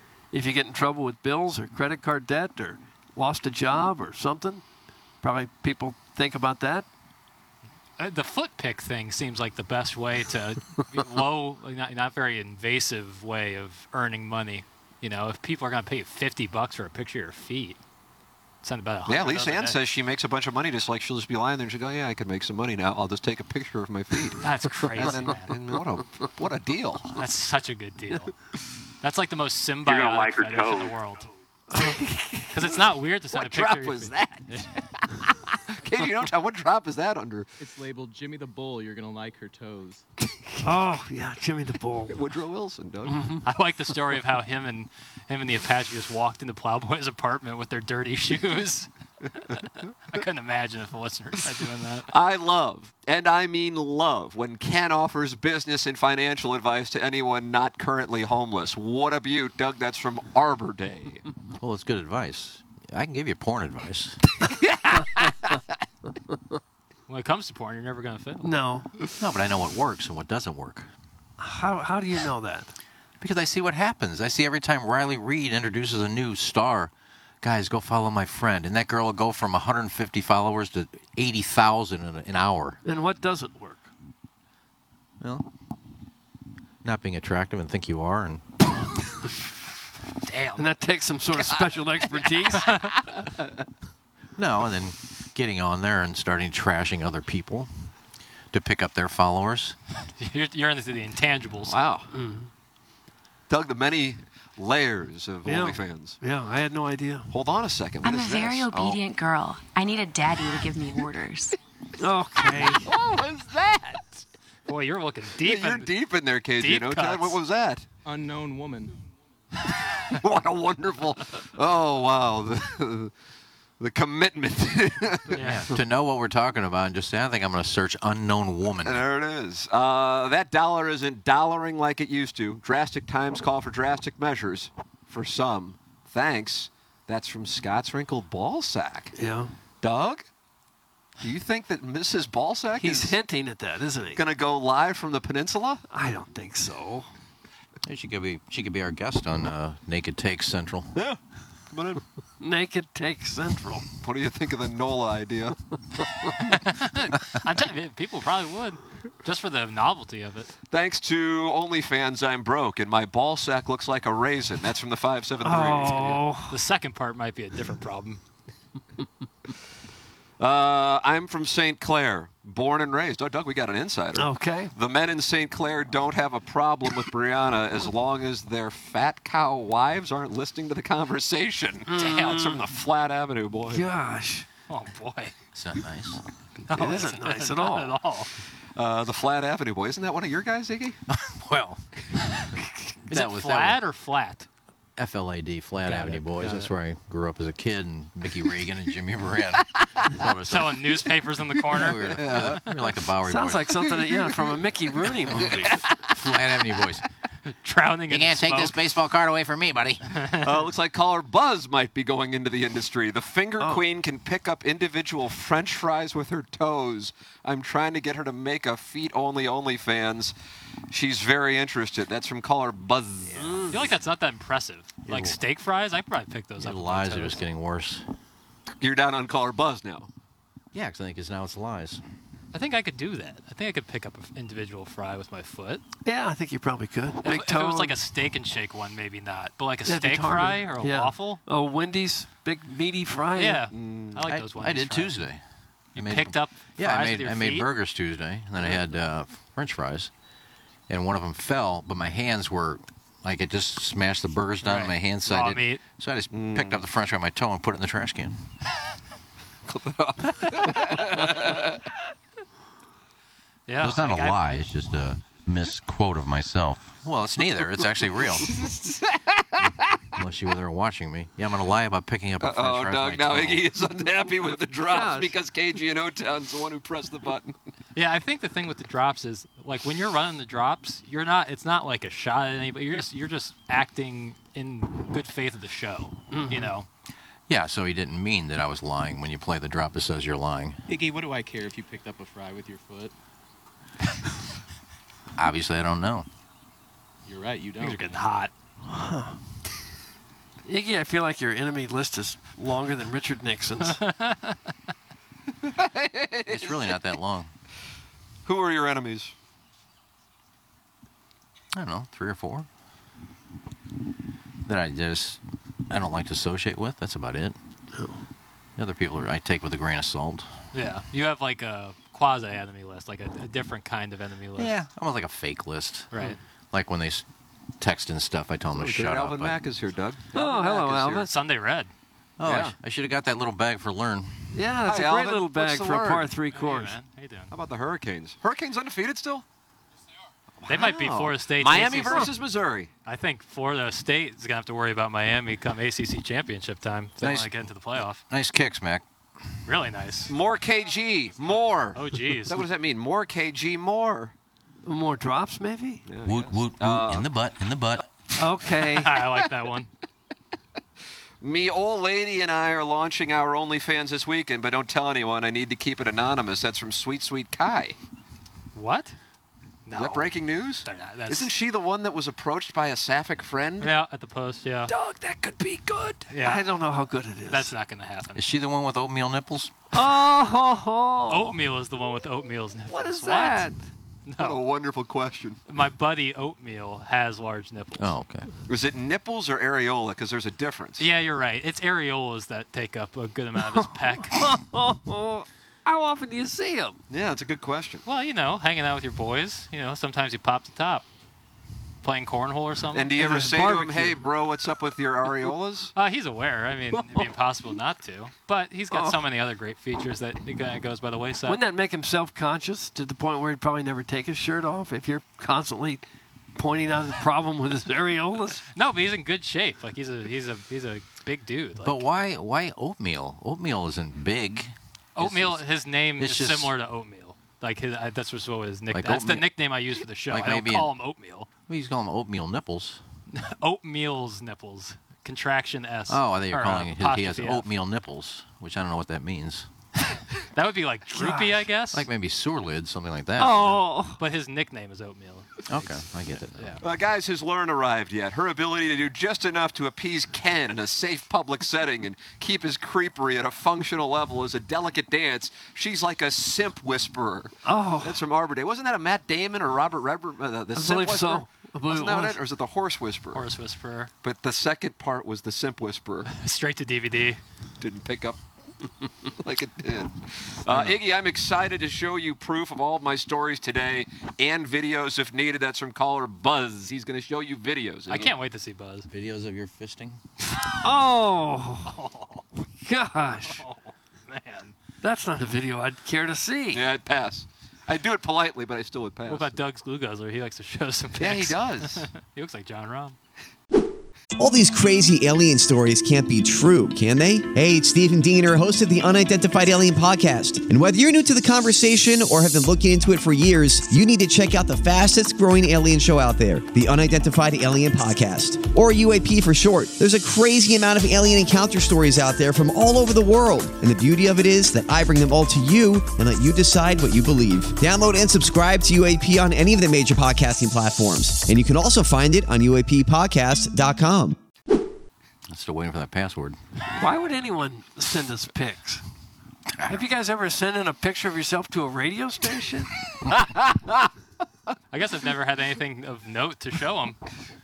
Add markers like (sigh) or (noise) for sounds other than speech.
If you get in trouble with bills or credit card debt or lost a job or something, probably people think about that. Uh, the foot pick thing seems like the best way (laughs) to low, not, not very invasive way of earning money. You know, if people are going to pay you 50 bucks for a picture of your feet, it's not about a Yeah, hundred Lisa doesn't Ann it? says she makes a bunch of money just like she'll just be lying there and she'll go, Yeah, I could make some money now. I'll just take a picture of my feet. That's crazy, And- man. and what, a, what a deal. (laughs) That's such a good deal. That's like the most gonna symbiotic like her uh, fetish in toes. the world. Because it's not weird to send (laughs) What a picture. drop of your was feet. (laughs) that? (laughs) Katie, you don't tell- what drop is that under? It's labeled Jimmy the Bull. You're gonna like her (laughs) toes. Oh yeah, Jimmy the Bull. (laughs) Woodrow Wilson, Doug. Mm-hmm. I like the story of how him and him and the Apache just walked into Plowboy's apartment with their dirty (laughs) shoes. I couldn't imagine if a listener tried doing that. I love, and I mean love, when Ken offers business and financial advice to anyone not currently homeless. What a beaut, Doug. That's from Arbor Day. (laughs) Well, it's good advice. I can give you porn (laughs) advice. When it comes to porn, you're never gonna fail. No. No, but I know what works and what doesn't work How how do you know that? because I see what happens. I see every time Riley Reed introduces a new star. Guys, go follow my friend, and that girl will go from 150 followers to 80,000 in a- an hour. And what doesn't work? Well, not being attractive and think you are, and Damn. And that takes some sort of (laughs) special expertise. No, and then getting on there and starting trashing other people to pick up their followers. You're, you're into the intangibles. Wow. Doug, the many layers of Yeah. OnlyFans. yeah, I had no idea. Hold on a second. What I'm a is very this? Oh. obedient girl. I need a daddy to give me orders. Okay. what was that? Boy, you're looking deep. You're deep in there, KG. Deep no time. What cuts. was that? Unknown woman. (laughs) what a wonderful. Oh, wow. The, the commitment. (laughs) Yeah. (laughs) to know what we're talking about and just say, I think I'm going to search unknown woman. There it is. Uh, that dollar isn't dollaring like it used to. Drastic times call for drastic measures for some. Thanks. That's from Scott's Wrinkled Ballsack. Yeah. Doug, do you think that Mrs. Ballsack He's is hinting at that, isn't he? going to go live from the peninsula? I don't think so. Hey, she could be she could be our guest on uh, Naked Take Central. Yeah. Come on in. Naked Take Central. What do you think of the (laughs) NOLA idea? I'm telling you, people probably would, just for the novelty of it. Thanks to OnlyFans, I'm broke, and my ball sack looks like a raisin. That's from the 573. Oh. Oh. The second part might be a different problem. Uh, I'm from St. Clair, born and raised. Oh, Doug, we got an insider. Okay. The men in St. Clair don't have a problem with Brianna as long as their fat cow wives aren't listening to the conversation. Damn. It's from the Flat Avenue, boy. Gosh. Mm. Oh boy. It's not nice. (laughs) No, it Oh, it's isn't not- nice at not all. At all. Uh, the Flat Avenue boy. Isn't that one of your (laughs) guys, Iggy? (laughs) well, Is That it was- that flat or flat? F L A D, Flat Got Avenue it, Boys. got That's it. where I grew up as a kid, and (laughs) Mickey Reagan and Jimmy Moran. Selling newspapers in the corner. we were, we were like the Bowery Sounds Boys. like something that, yeah, from a Mickey (laughs) Rooney movie. Flat Avenue (laughs) Boys. Drowning You in can't take smoke. this baseball card away from me, (laughs) buddy. uh, looks like caller Buzz might be going into the industry. The finger Oh. queen can pick up individual French fries with her toes. I'm trying to get her to make a feet only OnlyFans. She's very interested. That's from caller Buzz. I feel like that's not that impressive. Like steak fries, I could probably pick those The up. with my lies are toes. just getting worse. You're down on caller Buzz now. Yeah, 'cause I think it's now it's lies. I think I could do that. I think I could pick up an individual fry with my foot. yeah, I think you probably could. If, Big if it was Tone. like a steak and shake one, maybe not. But like a That'd be steak harder. fry or a Yeah. waffle. A Wendy's big meaty Mm. fry. Yeah, I like those ones. I did Tuesday. You picked up Yeah, I fries with made your I made feet? Uh-huh. burgers Tuesday, and then I had uh, French fries, and one of them fell, but my hands were like it just smashed the burgers down on Right. my hands. Raw I did- meat. Mm. So I just picked up the French fry with my toe and put it in the (laughs) trash can. Yeah, it's not like a I- lie. It's just a misquote of myself. Well, it's neither. It's actually (laughs) real. Unless you were watching me. Yeah, I'm gonna lie about picking up a French Oh, fry. Doug, with my now toe. Iggy is unhappy (laughs) with the drops Gosh. because KG and O Town's the one who pressed the button. Yeah, I think the thing with the drops is like when you're running the drops, you're not. It's not like a shot at anybody. You're just you're just acting in good faith of the show. Mm-hmm. You know. Yeah, so he didn't mean that I was lying when you play the drop that says you're lying. Iggy, what do I care if you picked up a fry with your foot? (laughs) Obviously, I don't know. You're right, you Things don't. are getting hot. (laughs) Iggy, I feel like your enemy list is longer than (laughs) Richard Nixon's. (laughs) It's really not that long. Who are your enemies? I don't know, three or four that I just I don't like to associate with. That's about it. The other people are, I take with a grain of salt. Yeah, you have like a quasi enemy list, like a, a different kind of enemy list. Yeah, almost like a fake list. Right. Like when they s- text and stuff, I tell them to Great shut Alvin up. I- Mack is here, Doug. oh, hello, Alvin. Sunday Red. oh, yeah. I, should have got that little bag for learn. Yeah, that's Hi, a great Alvin. little What's bag the for a par word? three course. Hey, man. How you doing? How about the Hurricanes? Hurricanes undefeated still? They might be Wow. Florida State. Miami ACC. versus Missouri. I think Florida State is gonna have to worry about Miami come ACC championship time. If they Nice. want to get into the playoff. Nice kicks, Mac. Really nice. More KG. More. Oh geez. Is that- what does that mean? More KG. More. More drops, maybe? Woot, woot, woot. Uh, in the butt, in the butt. (laughs) Okay. I like that one. Me old lady and I are launching our OnlyFans this weekend, but don't tell anyone. I need to keep it anonymous. That's from Sweet Sweet Kai. What? No. Is that breaking news? They're not- that's- Isn't she the one that was approached by a sapphic friend? Yeah, at the post. Yeah. Doug, that could be good. Yeah. I don't know how good it is. That's not gonna happen. Is she the one with oatmeal nipples? oh, ho, ho. Oatmeal is the one with oatmeal's nipples. what is that? What a wonderful question. My buddy Oatmeal has large nipples. Oh, okay. Was it nipples or areola? Because there's a difference. Yeah, you're right. It's areolas that take up a good amount of his pec. Oh, oh. (laughs) How often do you see him? Yeah, it's a good question. well, you know, hanging out with your boys. You know, sometimes you pop the top, playing cornhole or something. And do you ever there's say to him, barbecue. "Hey, bro, what's up with your areolas?" (laughs) Uh, he's aware. I mean, it'd be impossible not to. But he's got so many other great features that it kind of goes by the wayside. Oh. Wouldn't that make him self-conscious to the point where he'd probably never take his shirt off if you're constantly pointing out the problem with his areolas? no, but he's in good shape. Like he's a he's a he's a big dude. Like, But why why oatmeal? Oatmeal isn't big. oatmeal, his name it's is just- similar to oatmeal. Like his, I, that's just what his nickname. Like that's the oatmeal- nickname I use for the show. like I don't maybe call in- him oatmeal. We used to call them oatmeal nipples. Oatmeal's nipples. Contraction S. Oh, I think you're or, uh, calling it. He has apostrophe F. oatmeal nipples, which I don't know what that means. That would be like droopy, I guess. Like maybe sewer lid, something like that. Oh, but his nickname is oatmeal. Okay, I get it. Yeah. Uh, guys, has Lauren arrived yet? Her ability to do just enough to appease Ken in a safe public setting and keep his creepery at a functional level is a delicate dance. She's like a simp whisperer. Oh. That's from Arbor Day. Wasn't that a Matt Damon or Robert Redford? Uh, the- the I simp believe so. whisperer? I believe Wasn't it that was. it? Or is it the horse whisperer? Horse whisperer. But the second part was the simp whisperer. (laughs) Straight to DVD. Didn't pick up (laughs) like it (laughs) did. Uh, Iggy, I'm excited to show you proof of all of my stories today and videos if needed. That's from caller Buzz. He's going to show you videos. I Iggy. can't wait to see Buzz. Videos of your fisting? Oh, (laughs) gosh. Oh, man. That's not a video I'd care to see. Yeah, I'd pass. I'd do it politely, but I still would pass. What about Doug's glue guzzler? He likes to show some pics. Yeah, he does. he looks like John Rom. All these crazy alien stories can't be true, can they? Hey, it's Stephen Diener, host of the Unidentified Alien Podcast. And whether you're new to the conversation or have been looking into it for years, you need to check out the fastest growing alien show out there, the Unidentified Alien Podcast, or UAP for short. There's a crazy amount of alien encounter stories out there from all over the world. And the beauty of it is that I bring them all to you and let you decide what you believe. Download and subscribe to UAP on any of the major podcasting platforms. And you can also find it on UAPpodcast.com. I'm still waiting for that password. Why would anyone send us pics? Have you guys ever sent in a picture of yourself to a radio (laughs) station? I guess I've never had anything of note to show him.